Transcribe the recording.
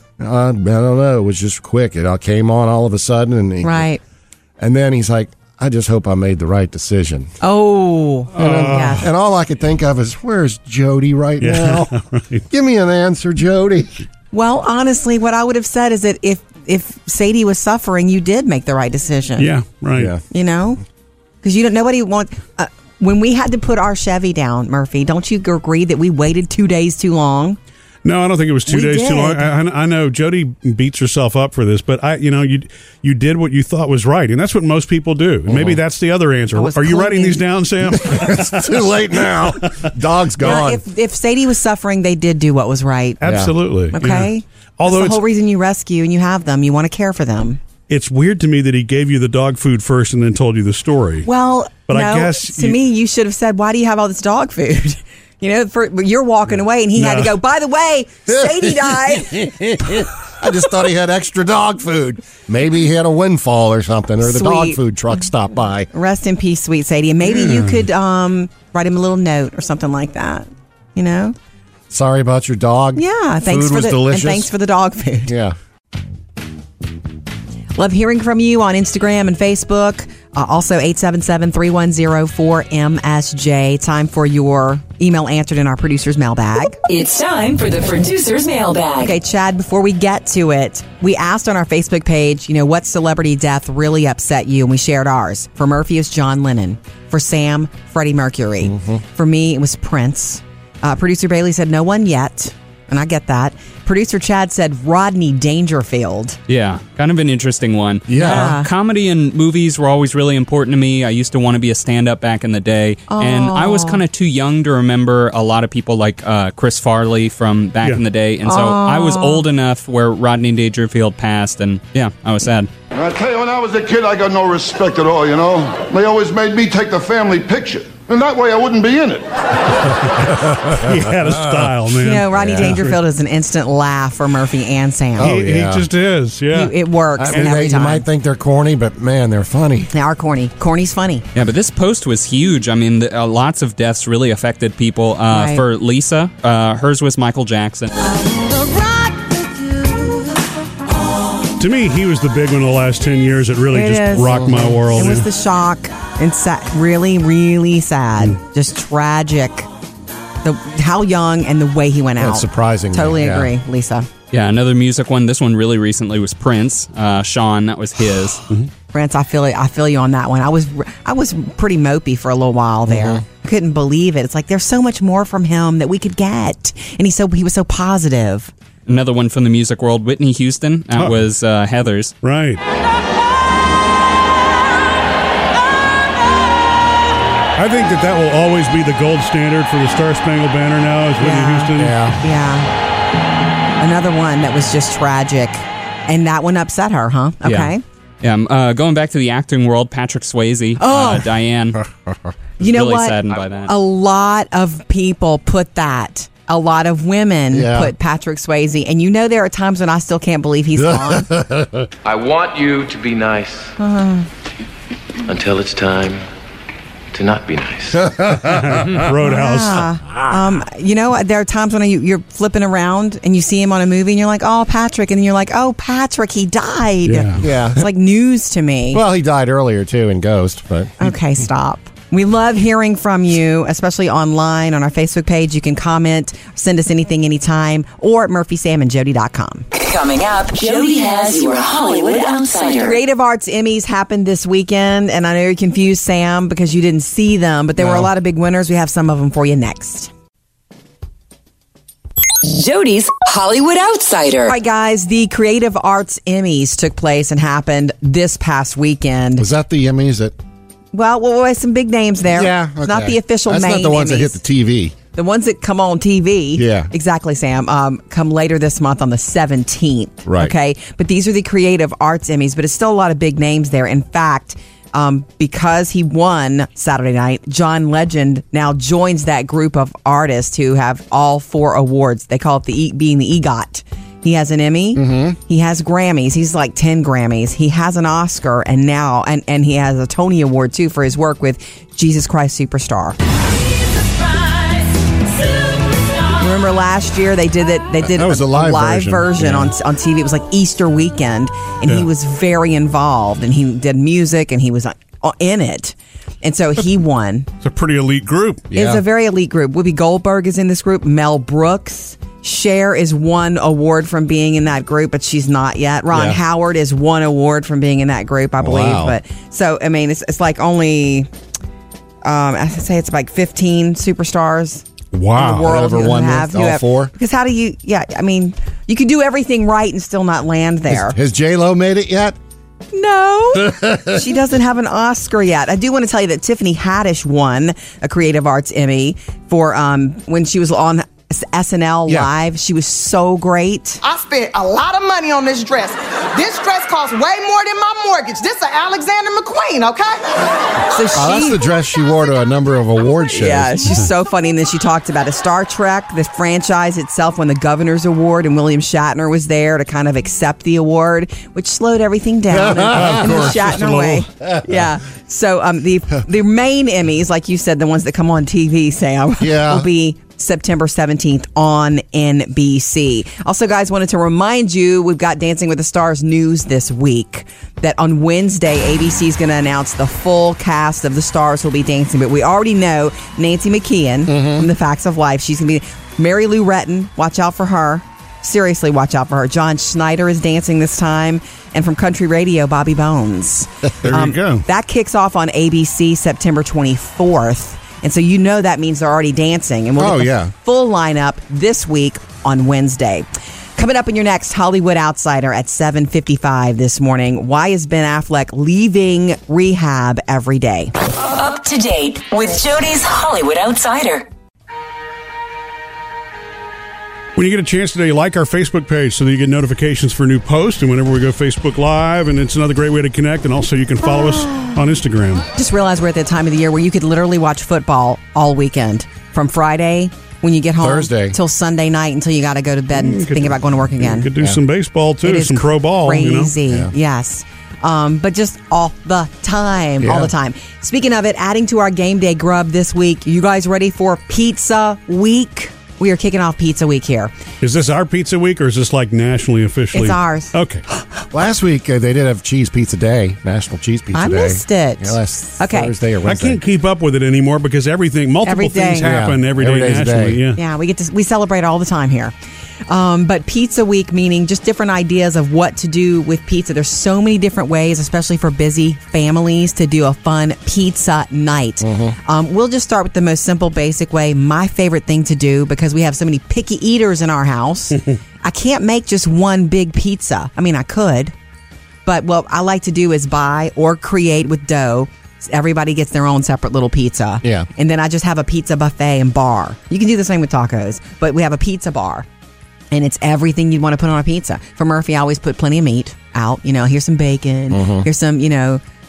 Uh, I don't know. It was just quick. It all came on all of a sudden. And, he- Right. and then he's like, I just hope I made the right decision. Oh. Uh, yes. And all I could think of is, where's Jody right now? Give me an answer, Jody. Well, honestly, what I would have said is that if if Sadie was suffering, you did make the right decision. Yeah, right. Yeah. You know, because you don't. Nobody wants. Uh, when we had to put our Chevy down, Murphy, don't you agree that we waited two days too long? No, I don't think it was two We days did. too long. I, I- I know Jody beats herself up for this, but I, you know, you you did what you thought was right, and that's what most people do. And Uh-huh. Maybe that's the other answer. I Are was you writing clinging. these down, Sam? It's too late now. Dog's Now, gone. if if Sadie was suffering, they did do what was right. Absolutely. Okay. Yeah. That's Although the it's, whole reason you rescue and you have them, you want to care for them. it's weird to me that he gave you the dog food first and then told you the story. Well, But no, I guess to you- me, you should have said, "Why do you have all this dog food?" You know, for you're walking away, and he had No. to go. By the way, Sadie died. I just thought he had extra dog food. Maybe he had a windfall or something, or the dog Sweet. food truck stopped by. Rest in peace, sweet Sadie. And maybe Mm. you could um, write him a little note or something like that. You know? Sorry about your dog. Yeah. Thanks food for was the delicious. and thanks for the dog food. yeah. Love hearing from you on Instagram and Facebook. Uh, also, 877-310-4MSJ. Time for your email answered in our producer's mailbag. It's time for the producer's mailbag. Okay, Chad, before we get to it, we asked on our Facebook page, you know, what celebrity death really upset you? And we shared ours. For Murphy, it's John Lennon. For Sam, Freddie Mercury. Mm-hmm. For me, it was Prince. Uh, Producer Bailey said, no one yet. And I get that. Producer Chad said, Rodney Dangerfield. Yeah, kind of an interesting one. Yeah. Uh, comedy and movies were always really important to me. I used to want to be a stand up back in the day. And I was kind of too young to remember a lot of people like uh, Chris Farley from back Yeah. in the day. And so I was old enough where Rodney Dangerfield passed. And yeah, I was sad. And I tell you, when I was a kid, I got no respect at all, you know? They always made me take the family picture. And that way I wouldn't be in it. He had a style, man. uh, You know, Rodney Dangerfield is an instant laugh for Murphy and Sam. Oh, he, yeah. he just is. Yeah. You- it works I mean, every they, you time. might think they're corny, but man, they're funny. They are corny. Corny's funny. Yeah, but this post was huge. I mean, the, uh, lots of deaths really affected people. Uh, Right. For Lisa, uh, hers was Michael Jackson. to me, he was the big one in the last ten years. It really It just is. rocked my world. It was Yeah. the shock and sa- really, really sad, just tragic. The how young and the way he went Yeah, out. surprisingly, Totally yeah. agree, Lisa. Yeah, another music one. This one really recently was Prince. Uh, Sean, that was his. France, I feel it. I feel you on that one. I was I was pretty mopey for a little while there. Couldn't believe it. It's like there's so much more from him that we could get, and he so he was so positive. Another one from the music world, Whitney Houston. That Huh. was uh, Heather's. right. I think that that will always be the gold standard for the Star Spangled Banner. Now is Whitney Yeah. Houston. Yeah. Yeah, another one that was just tragic, and that one upset her, huh? Okay. Yeah. Yeah, um, uh, going back to the acting world, Patrick Swayze, uh, Diane. you Oh. know really what? saddened by that. A lot of people put that. A lot of women Yeah. put Patrick Swayze, and you know there are times when I still can't believe he's gone. I want you to be nice until it's time to not be nice. Roadhouse. Ah. Um, you know, there are times when you, you're flipping around and you see him on a movie, and you're like, "Oh, Patrick," and then you're like, "Oh, Patrick, he died." Yeah. Yeah. it's like news to me. Well, he died earlier, too, in Ghost, but. Okay, stop. We love hearing from you, especially online on our Facebook page. You can comment, send us anything anytime, or at murphysamandjody.com. Coming up, Jody has your Hollywood Outsider. Creative Arts Emmys happened this weekend, and I know you're confused, Sam, because you didn't see them, but there were a lot of big winners. We have some of them for you next. Jody's Hollywood Outsider. All right, guys, the Creative Arts Emmys took place and happened this past weekend. Was that the Emmys that? Well, well, well some big names there. It's not okay. the official That's main not the ones that Emmys. hit the TV. The ones that come on TV. Yeah. Exactly, Sam. Um, come later this month on the 17th. Right. Okay. But these are the Creative Arts Emmys, but it's still a lot of big names there. In fact, um, because he won Saturday night, John Legend now joins that group of artists who have all four awards. They call it the e- being the EGOT. He has an Emmy. Mm-hmm. He has Grammys. He's like 10 Grammys. He has an Oscar and now, and, and he has a Tony Award too for his work with Jesus Christ Superstar. Remember last year they did it. They did That was a live version. Yeah. on on TV. It was like Easter weekend, and he Yeah. was very involved, and he did music, and he was uh, in it, and so he won. It's a pretty elite group. It's a very elite group. Whoopi Goldberg is in this group. Mel Brooks. Cher is one award from being in that group, but she's not yet. Ron Yeah. Howard is one award from being in that group, I believe. Wow. But so I mean, it's it's like only, um, I say it's like fifteen superstars in the Wow. world Whoever you won have, this, all you have- four? Because how do you? Yeah, I mean, you can do everything right and still not land there. Has J Lo made it yet? No, she doesn't have an Oscar yet. I do want to tell you that Tiffany Haddish won a Creative Arts Emmy for um, when she was on SNL Yeah. Live. She was so great. I spent a lot of money on this dress. This dress costs way more than my mortgage. This is Alexander McQueen, okay? So she. Oh, that's the dress she wore to a number of award shows. Yeah, she's so funny. And then she talked about a Star Trek, the franchise itself, when the Governor's Award and William Shatner was there to kind of accept the award, which slowed everything down in, in the course, just a Shatner way. yeah. So um, the the main Emmys, like you said, the ones that come on TV, Sam, Yeah. will be September 17th on NBC. Also, guys, wanted to remind you we've got Dancing with the Stars news this week that on Wednesday, ABC is going to announce the full cast of the stars who will be dancing. But we already know Nancy McKeon from The Facts of Life. She's going to be Mary Lou Retton. Watch out for her. Seriously, watch out for her. John Schneider is dancing this time. And from country radio, Bobby Bones. There you go. That kicks off on ABC September 24th. And so you know that means they're already dancing. And we'll Oh, get the yeah. full lineup this week on Wednesday. Coming up in your next Hollywood Outsider at 7.55 this morning, why is Ben Affleck leaving rehab every day? Up to date with Jody's Hollywood Outsider. When you get a chance today, like our Facebook page so that you get notifications for new posts and whenever we go Facebook Live. And it's another great way to connect. And also, you can follow us Ah. on Instagram. Just realize we're at that time of the year where you could literally watch football all weekend from Friday when you get home Thursday. till Sunday night until you got to go to bed and think about going to work again. You could do some baseball too, some pro ball. Crazy, You know? Yeah. yes. Um, but just all the time, all Yeah. the time. Speaking of it, adding to our game day grub this week. You guys ready for Pizza Week? We are kicking off Pizza Week here. Is this our pizza week or is this like nationally officially? It's ours. Okay. Last week uh, they did have Cheese Pizza Day, National Cheese Pizza I Day. missed it. Yeah, last Okay. Thursday or I Wednesday. can't keep up with it anymore because everything, multiple Everything. things Yeah. happen every day Every day's a nationally. day. Yeah. Yeah, we get to we celebrate all the time here. Um, but pizza week meaning just different ideas of what to do with pizza. There's so many different ways, especially for busy families, to do a fun pizza night. Um, we'll just start with the most simple, basic way. My favorite thing to do because we have so many picky eaters in our house. I can't make just one big pizza. I mean, I could. But what I like to do is buy or create with dough. Everybody gets their own separate little pizza. Yeah. And then I just have a pizza buffet and bar. You can do the same with tacos, but we have a pizza bar. And it's everything you'd want to put on a pizza. For Murphy, I always put plenty of meat out. You know, here's some bacon. Here's some, you know,